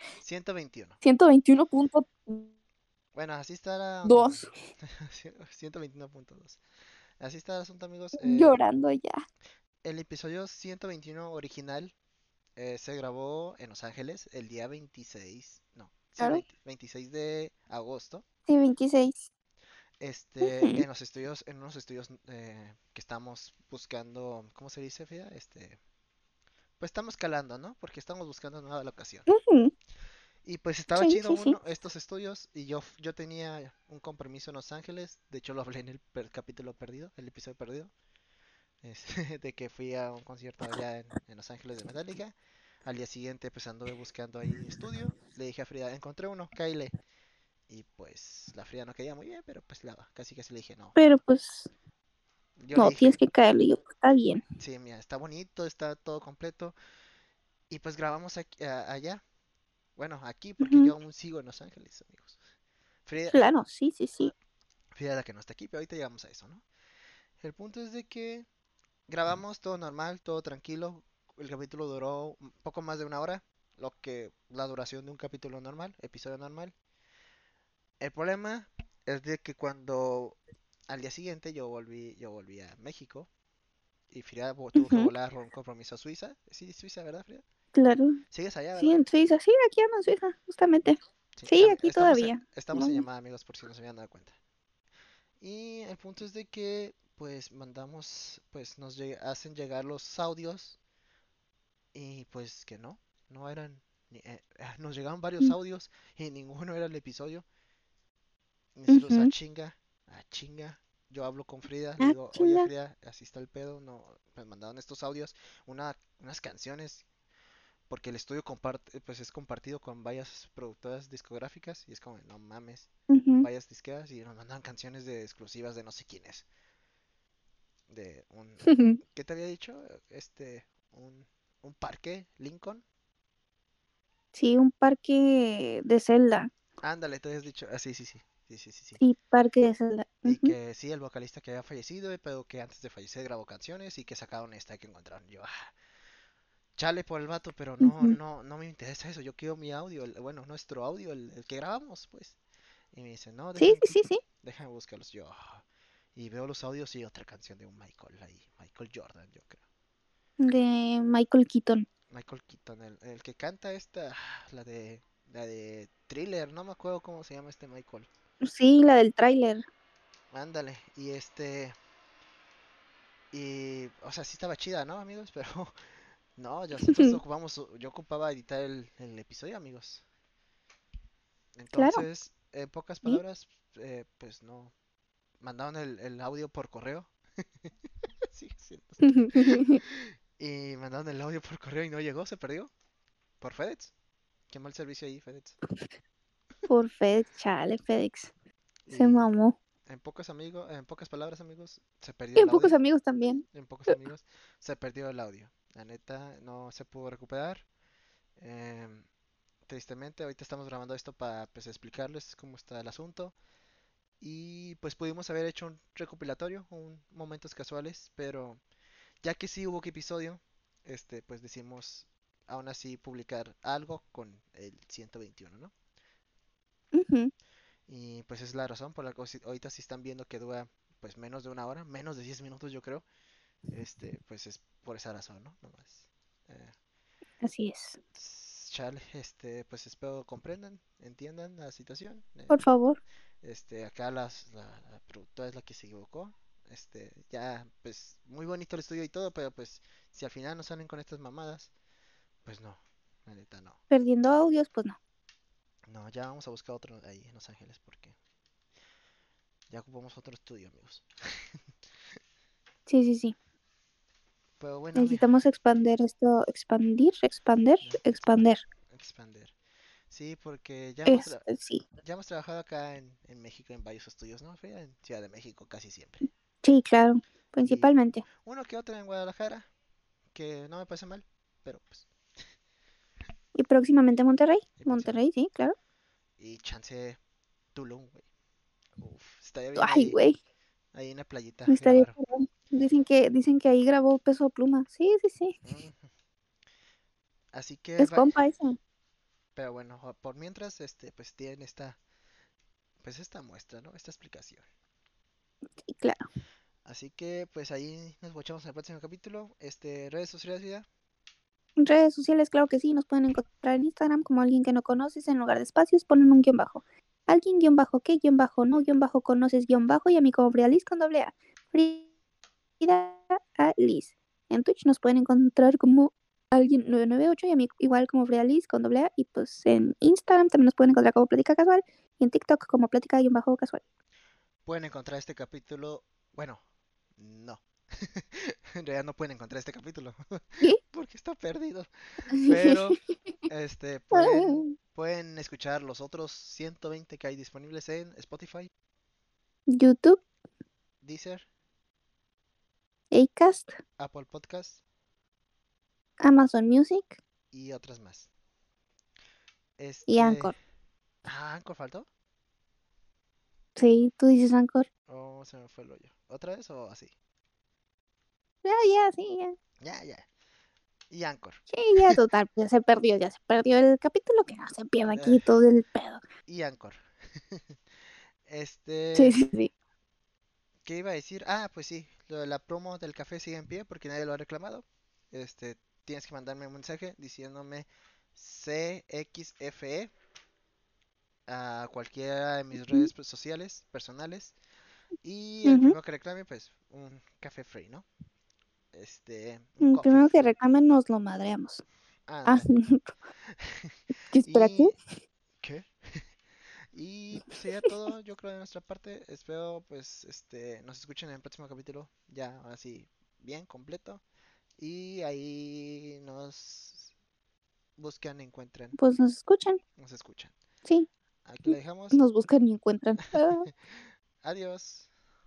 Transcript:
121. 121.2. Bueno, así estará. 121.2. Así está el asunto, amigos. Eh, Llorando ya. el episodio 121 original eh, se grabó en Los Ángeles el día 26. No, sí, Claro. 20 26 de agosto. Sí, 26. Este, Ujú. en los estudios, en unos estudios eh, que estamos buscando, ¿cómo se dice, Frida? Este, pues estamos calando, ¿no? Porque estamos buscando una nueva locación. Ujú. Y pues estaba Sí, chido sí, sí. uno, estos estudios y yo, f- yo tenía un compromiso en Los Ángeles, de hecho lo hablé en el per- capítulo perdido, el episodio perdido, este, de que fui a un concierto allá en, en Los Ángeles de Metallica. Al día siguiente pues anduve buscando ahí estudio, le dije a Frida, encontré uno, Kyle. Y pues la Frida no caía muy bien, pero pues la, casi casi le dije, no, Pero pues, yo le no, dije, tienes que caerle. Yo, pues, está bien. sí, mira, está bonito, está todo completo. Y pues grabamos aquí- a- allá. Bueno, aquí, porque yo aún sigo en Los Ángeles, amigos. Frida, Claro, sí, sí, sí. Frida la que no está aquí, pero ahorita llegamos a eso, ¿no? El punto es de que grabamos todo normal, todo tranquilo. El capítulo duró un poco más de una hora, lo que la duración de un capítulo normal, episodio normal. El problema es de que cuando al día siguiente yo volví, yo volví a México y Frida vo- tuvo que Ujú. volar por un compromiso a Suiza. Sí, Suiza, ¿verdad, Frida? Claro. ¿Sigues allá, Sí, verdad? en Suiza. Sí, aquí ando en Suiza, justamente. sí, tam- aquí estamos en- todavía. estamos en No. llamada, amigos, por si no se habían dado cuenta. Y el punto es de que, pues, mandamos, pues, nos lle- hacen llegar los audios y, pues, que no, no eran, ni- eh, ah, nos llegaban varios Mm. audios y ninguno era el episodio. Y nosotros, a Ujú. chinga, a chinga. Yo hablo con Frida, le Ah, digo, oye, chinga. Frida, así está el pedo, no, me mandaron estos audios, una, unas canciones, porque el estudio comparte, pues, es compartido con varias productoras discográficas y es como, no mames Ujú. varias disqueras y nos mandaban canciones de exclusivas de no sé quiénes. De un, ¿qué te había dicho? Este, un, un parque, Lincoln. Sí, un parque de Zelda. Ándale, te habías dicho. Ah, sí, sí, sí, sí, sí, sí, sí. Sí, parque de Zelda. Y Ujú. que sí, el vocalista que había fallecido, eh, pero que antes de fallecer grabó canciones y que sacaron esta que encontraron. Yo, ah, chale por el vato, pero no, Ujú. no, no me interesa eso. Yo quiero mi audio, el- bueno, nuestro audio, el, el que grabamos, pues. Y me dice, no, Sí, déjame, sí, sí, sí. déjame buscarlos. Yo, ah. y veo los audios y otra canción de un Michael ahí, Michael Jordan, yo creo. De Michael Keaton. Michael Keaton, el, el que canta esta, la de, la de Thriller, no me acuerdo cómo se llama este Michael. Sí, la del tráiler. Ándale, y este, y, o sea, sí estaba chida, ¿no, amigos? Pero, no, ya nosotros ocupamos, yo ocupaba editar el, el episodio, amigos. Claro. Entonces, en pocas Sí. palabras, eh, pues no, mandaron el, el audio por correo. Sí, sí, Y mandaron el audio por correo y no llegó, se perdió, por FedEx. Qué mal servicio ahí, FedEx. Por FedEx, chale, FedEx. Se Y mamó. En pocos amigos, en pocas palabras, amigos, se perdió el En pocos audio. amigos también. En pocos amigos, se perdió el audio. La neta, no se pudo recuperar. em, tristemente, ahorita estamos grabando esto para pues, explicarles cómo está el asunto. Y pues pudimos haber hecho un recopilatorio, un momentos casuales, pero ya que sí hubo que episodio, este, pues decimos aún así publicar algo con el 121, ¿no? Ujú. Y pues es la razón por la que hoy- ahorita sí están viendo que dura pues menos de una hora, menos de 10 minutos yo creo. Este, pues es por esa razón, ¿no? Nomás. Eh, Así es. s- chale, este, pues espero comprendan, entiendan la situación. eh, Por favor. este, acá las, la, la productora es la que se equivocó. Este, ya, pues muy bonito el estudio y todo, pero pues si al final no salen con estas mamadas, pues no, la neta no. Perdiendo audios, pues no. No, ya vamos a buscar otro ahí en Los Ángeles porque ya ocupamos otro estudio, amigos. Sí, sí, sí. Pero bueno, ami- Necesitamos expander esto. Expandir, expander, no, expander. expander. Sí, porque ya hemos, Es, tra- sí. ya hemos trabajado acá en, en México en varios estudios, ¿no? Frida? En Ciudad de México casi siempre. Sí, claro. Y Principalmente. uno que otro en Guadalajara, que no me parece mal, pero pues, Y próximamente Monterrey. y próximamente. Monterrey, sí, claro. Y chance Tulum, güey. Uf, estaría bien Ay, ahí. güey. Ahí en la playita Estaría grabaron. genial. Dicen que, dicen que ahí grabó Peso Pluma. Sí, sí, sí. Ujú. Así que, Es va- compa esa. pero bueno, o- por mientras, este, pues tienen esta, pues esta muestra, ¿no? Esta explicación. Sí, claro. Así que, pues ahí nos guachamos en el próximo capítulo. Este, redes sociales, vida. Redes sociales, claro que sí, nos pueden encontrar en Instagram como alguien que no conoces, en lugar de espacios ponen un guión bajo. Alguien guión bajo, qué guión bajo, no guión bajo, conoces guión bajo y a mí como Frialis con doble A. Frida A. Liz. En Twitch nos pueden encontrar como alguien 998 y a mí igual como Frialis con doble A y pues en Instagram también nos pueden encontrar como Plática Casual y en TikTok como Plática guión bajo casual. Pueden encontrar este capítulo. Bueno, no. En realidad no pueden encontrar este capítulo. ¿Sí? Porque está perdido. Pero, este, Ah, pueden, pueden escuchar los otros 120 que hay disponibles en Spotify, YouTube, Deezer, Acast, Apple Podcast Amazon Music y otras más. y Este... Anchor. Ah, Anchor faltó. Sí, tú dices Anchor. Oh, se me fue el hoyo. ¿Otra vez o así? Ah, ya, sí, ya. Ya, ya. Y Anchor. Sí, ya total, ya se perdió, ya se perdió el capítulo, que no se pierda aquí todo el pedo. Y Anchor. Este... Sí, sí, sí. ¿Qué iba a decir? Ah, pues sí, lo de la promo del café sigue en pie porque nadie lo ha reclamado. Este, tienes que mandarme un mensaje diciéndome CXFE E a cualquiera de mis Ujú. redes pues, sociales personales y el Ujú. primero que reclame pues un café free, ¿no? Este, un Mm, coffee Primero que free. reclamen nos lo madreamos. Ah, Ah, ¿qué espera y- qué? ¿Qué? Y pues, sería todo, yo creo, de nuestra parte. Espero, pues, este, nos escuchen en el próximo capítulo, ya así, bien completo. Y ahí nos buscan, encuentren, Pues nos escuchan, nos escuchan. sí, Aquí lo dejamos. nos buscan y encuentran. Ah, Adiós.